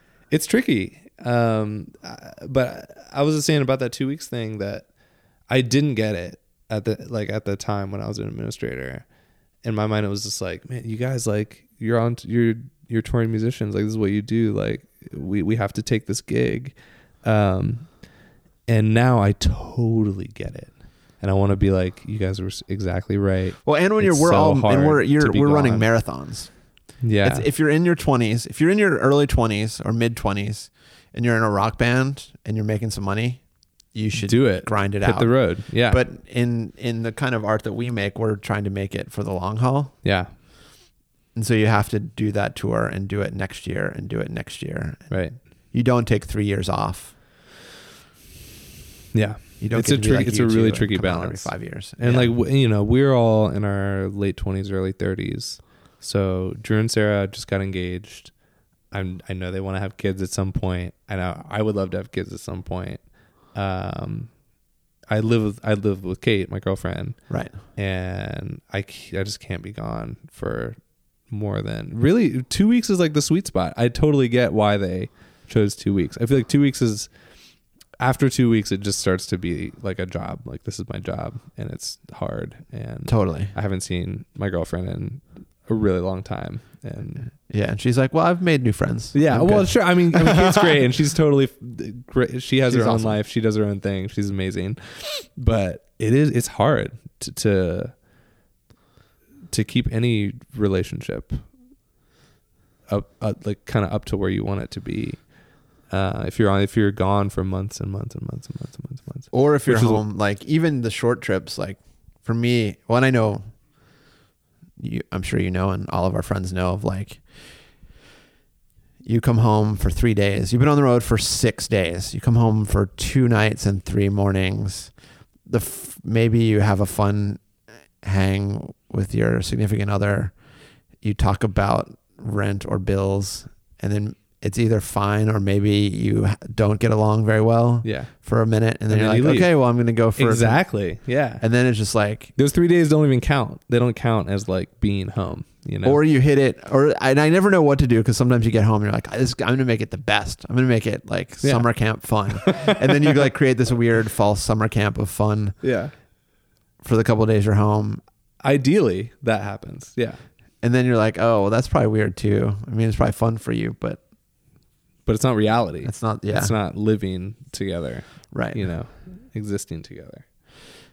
It's tricky. Um but I was just saying about that 2 weeks thing that I didn't get it at the like at the time when I was an administrator. In my mind it was just like, man, you guys like you're on you're you're touring musicians, like this is what you do, like we we have to take this gig. Um and now I totally get it. And I want to be like, you guys were exactly right. well and when It's you're we're so all and we're you're we're running marathons Yeah. It's, if you're in your 20s, if you're in your early 20s or mid 20s and you're in a rock band and you're making some money, you should do it. grind it Hit out. the road. Yeah. But in in the kind of art that we make, we're trying to make it for the long haul. yeah. And so you have to do that tour and do it next year and do it next year. Right. You don't take 3 years off. Yeah. You don't It's a tricky- like it's a U2 really tricky out every balance. 5 years. And Yeah. like you know, we're all in our late twenties, early thirties. So Drew and Sarah just got engaged. I'm I know they want to have kids at some point. I know I would love to have kids at some point. Um, I live with I live with Kate, my girlfriend, right. and I I just can't be gone for more than really two weeks is like the sweet spot. I totally get why they chose two weeks. I feel like two weeks is after two weeks it just starts to be like a job. Like this is my job and it's hard and Totally. I haven't seen my girlfriend in a really long time and Yeah, and she's like, "Well, I've made new friends." yeah, I'm well, good." sure. I mean, I mean, Kate's great, and she's totally great. She has She's her own awesome. life. She does her own thing. She's amazing, but it is it's hard to to, to keep any relationship up, up like kind of up to where you want it to be. Uh, if you're on, if you're gone for months and months and months and months and months and months. or if you're Which is- home like even the short trips like for me well and i know you i'm sure you know and all of our friends know of like you come home for three days. You've been on the road for six days. You come home for two nights and three mornings. The f- maybe you have a fun hang with your significant other. You talk about rent or bills and then it's either fine or maybe you don't get along very well Yeah, for a minute, and then And you're then like, leave. okay, well, I'm going to go for exactly. Yeah, and then it's just like, those three days don't even count. They don't count as like being home. You know, or you hit it, or and I never know what to do because sometimes you get home and you're like, I'm going to make it the best. I'm going to make it like Yeah. summer camp fun, and then you like create this weird false summer camp of fun yeah. for the couple of days you're home, Ideally, that happens. Yeah. and then you're like, oh, well, that's probably weird too. I mean, it's probably fun for you, but but it's not reality. it's not. Yeah, It's not living together, right. you know, existing together.